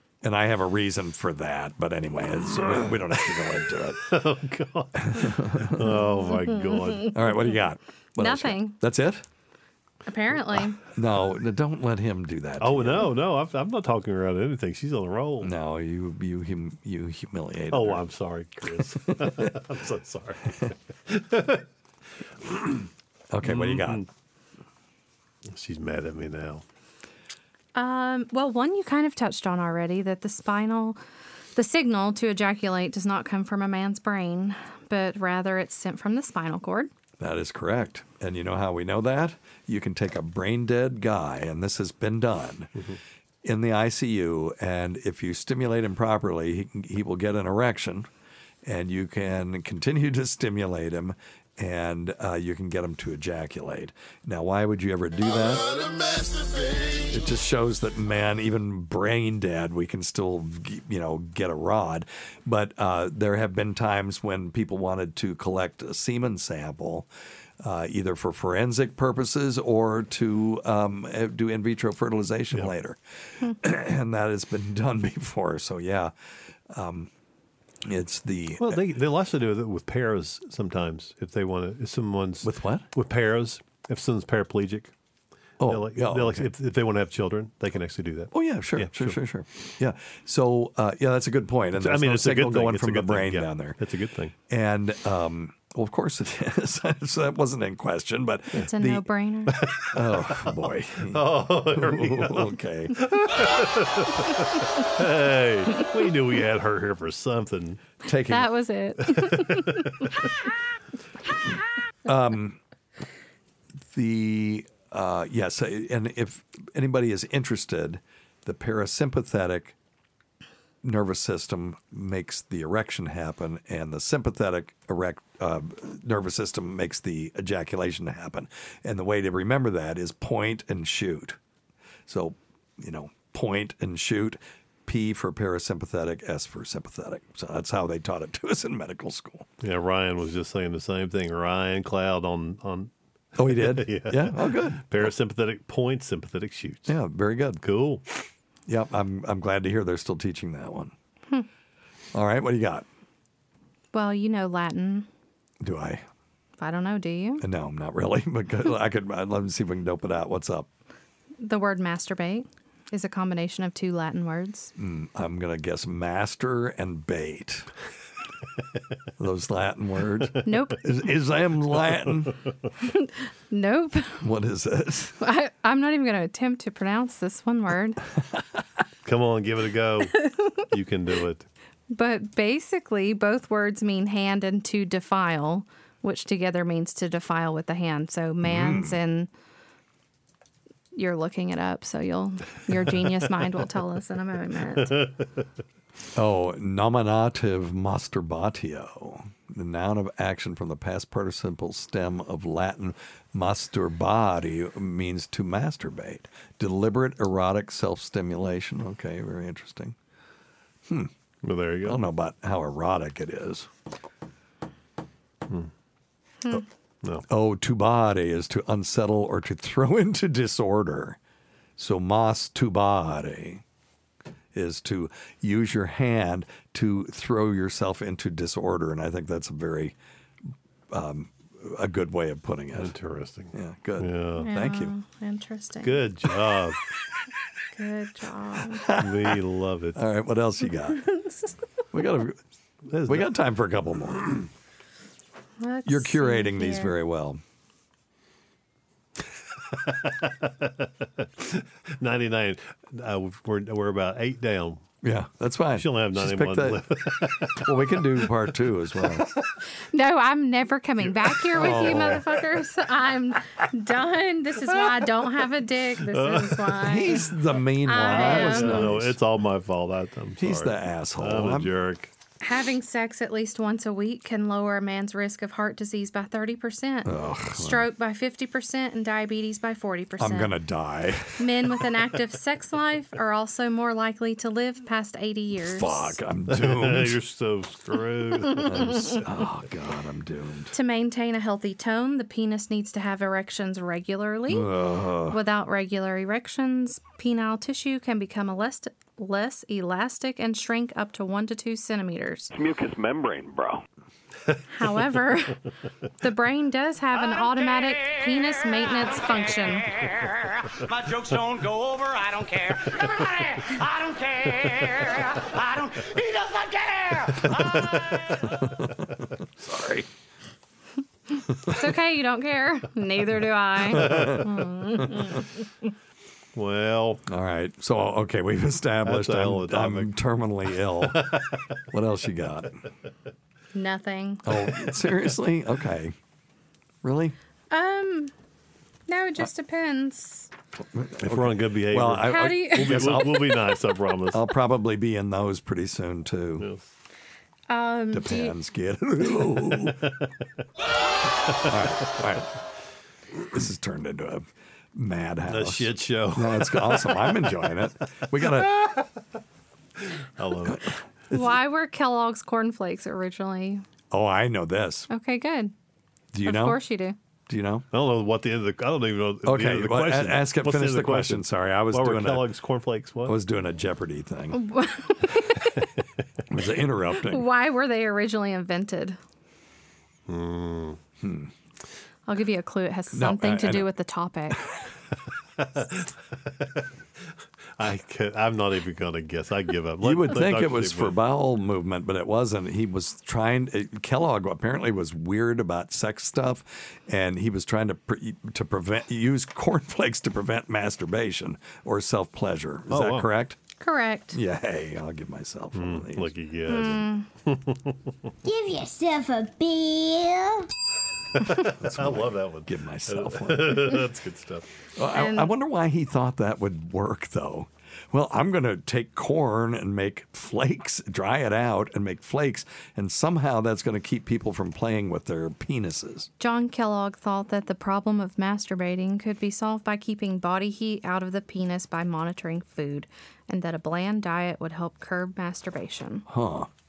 And I have a reason for that, but anyway, it's, we, we don't have to go into it. oh God. Oh my God. All right, what do you got? What else you got? Nothing. That's it. Apparently. No, no, don't let him do that. Oh no, no, I'm, I'm not talking her out of anything. She's on a roll. No, you you hum, you humiliated. Oh, her. I'm sorry, Chris. I'm so sorry. Okay, what do you got? She's mad at me now. Um, well, one you kind of touched on already that the spinal, the signal to ejaculate does not come from a man's brain, but rather it's sent from the spinal cord. That is correct. And you know how we know that? You can take a brain dead guy, and this has been done in the ICU. And if you stimulate him properly, he, can, he will get an erection, and you can continue to stimulate him, and uh, you can get him to ejaculate. Now, why would you ever do that? It just shows that, man, even brain dead, we can still, you know, get a rod. But uh, there have been times when people wanted to collect a semen sample, uh, either for forensic purposes or to um, eh, do in vitro fertilization later. Hmm. and that has been done before. So, yeah. Um, it's the Well, they they'll also do it with pairs sometimes if they want to. If someone's with what with pairs, if someone's paraplegic, Oh, they'll like, yeah, they'll like- okay. if, if they want to have children, they can actually do that. Oh yeah, sure, sure, sure, sure. Yeah. So uh, yeah, that's a good point. And I there's mean, no it's a signal good thing. going It's a from the good thing. brain Yeah. down there. That's a good thing. And um, well, of course it is. so that wasn't in question, but It's a the- no brainer. Oh boy. Oh, there we go. okay. hey, we knew we had her here for something. Taking That was it. um, the uh, yes, and if anybody is interested, the parasympathetic nervous system makes the erection happen, and the sympathetic erect uh, nervous system makes the ejaculation happen. And the way to remember that is point and shoot. So, you know, point and shoot. P for parasympathetic, S for sympathetic. So that's how they taught it to us in medical school. Yeah, Ryan was just saying the same thing. Ryan Cloud on on. Oh, he did. Yeah? Oh, good. Parasympathetic point, sympathetic shoots. Yeah, very good. Cool. Yep, I'm I'm glad to hear they're still teaching that one. All right, what do you got? well, you know Latin. Do I? I don't know, do you? No, not really. But good- I could. I'd love to see if we can dope it out. What's up? The word masturbate is a combination of two Latin words. Mm, I'm gonna guess master and bait. Those Latin words. Nope. Is, is them Latin? Nope. What is it? I, I'm not even going to attempt to pronounce this one word. Come on, give it a go. you can do it. But basically, both words mean hand and to defile, which together means to defile with the hand. So Mm. man's and you're looking it up, so you'll your genius mind will tell us in a moment. Oh, nominative masturbatio, the noun of action from the past participle stem of Latin masturbare means to masturbate. Deliberate erotic self stimulation. Okay, very interesting. Hmm. Well, there you go. I don't know about how erotic it is. Hmm. No. Oh, to body is to unsettle or to throw into disorder. So mas to body is to use your hand to throw yourself into disorder, and I think that's a very um, a good way of putting it. Interesting. Yeah. Good. Oh, Thank you. Yeah, Interesting. Good job. Good job. we love it. All right. What else Oh, you got? We got a, we got time for a couple more. Let's You're see curating these here. very well. 99. Uh, we've- we're, we're about eight down. Yeah, that's fine. She only have She's 91 picked left. well, we can do part two as well. No, I'm never coming back here with you, Oh. motherfuckers. I'm done. This is why I don't have a dick. This is why. He's the mean one. I was No, no, nice. it's all my fault. I, I'm He's sorry. the asshole. I'm a I'm- jerk. Having sex at least once a week can lower a man's risk of heart disease by 30%, Ugh. stroke by 50%, and diabetes by 40%. I'm gonna die. Men with an active sex life are also more likely to live past 80 years. Fuck, I'm doomed. You're so screwed. I'm s- oh God, I'm doomed. To maintain a healthy tone, the penis needs to have erections regularly. Ugh. Without regular erections, penile tissue can become elast- less elastic and shrink up to one to two centimeters. Mucous membrane, bro. However, the brain does have an automatic penis maintenance function. My jokes don't go over. I don't care. Everybody, I don't care. I don't. He does not care. I- Sorry. It's okay. You don't care. Neither do I. Well, all right. So, okay, we've established That's a I'm, hell of a I'm terminally ill. what else you got? Nothing. Oh, seriously? Okay. Really? Um, no, it just depends. If we're on good behavior, Well, I, How I- do you- We'll be- yes, we'll- I'll- we'll be nice, I promise. I'll probably be in those pretty soon, too. Um, do you- Depends, kid. all right, all right. This has turned into a madhouse. A shit show. No, it's awesome. I'm enjoying it. We got to. I love it. why were Kellogg's cornflakes originally? Oh, I know this. Okay, good. Do you of know? course you do. Do you know? I don't know what the end of the. I don't even know. The Okay, end of the well, a- question. ask it- What's finish end of the question. Sorry, I was Why were doing a- Kellogg's cornflakes. What I was doing a Jeopardy thing. It was interrupting. Why were they originally invented? Hmm. I'll give you a clue. It has No, something I- to I do know. with the topic. I could, I'm not even going to guess. I give up. You Let- would let think Dr. it was Steve for win. bowel movement, but it wasn't. He was trying. It, Kellogg apparently was weird about sex stuff, and he was trying to pre, to prevent use cornflakes to prevent masturbation or self pleasure. Is Oh, that wow. Hmm, correct? Correct. Yeah. Hey, I'll give myself one of these. Look, you Mm. Give yourself a beer. I love that one. Give myself one. That's good stuff. Well, I, And- I wonder why he thought that would work, though. Well, I'm going to take corn and make flakes, dry it out and make flakes, and somehow that's going to keep people from playing with their penises. John Kellogg thought that the problem of masturbating could be solved by keeping body heat out of the penis by monitoring food, and that a bland diet would help curb masturbation. Huh.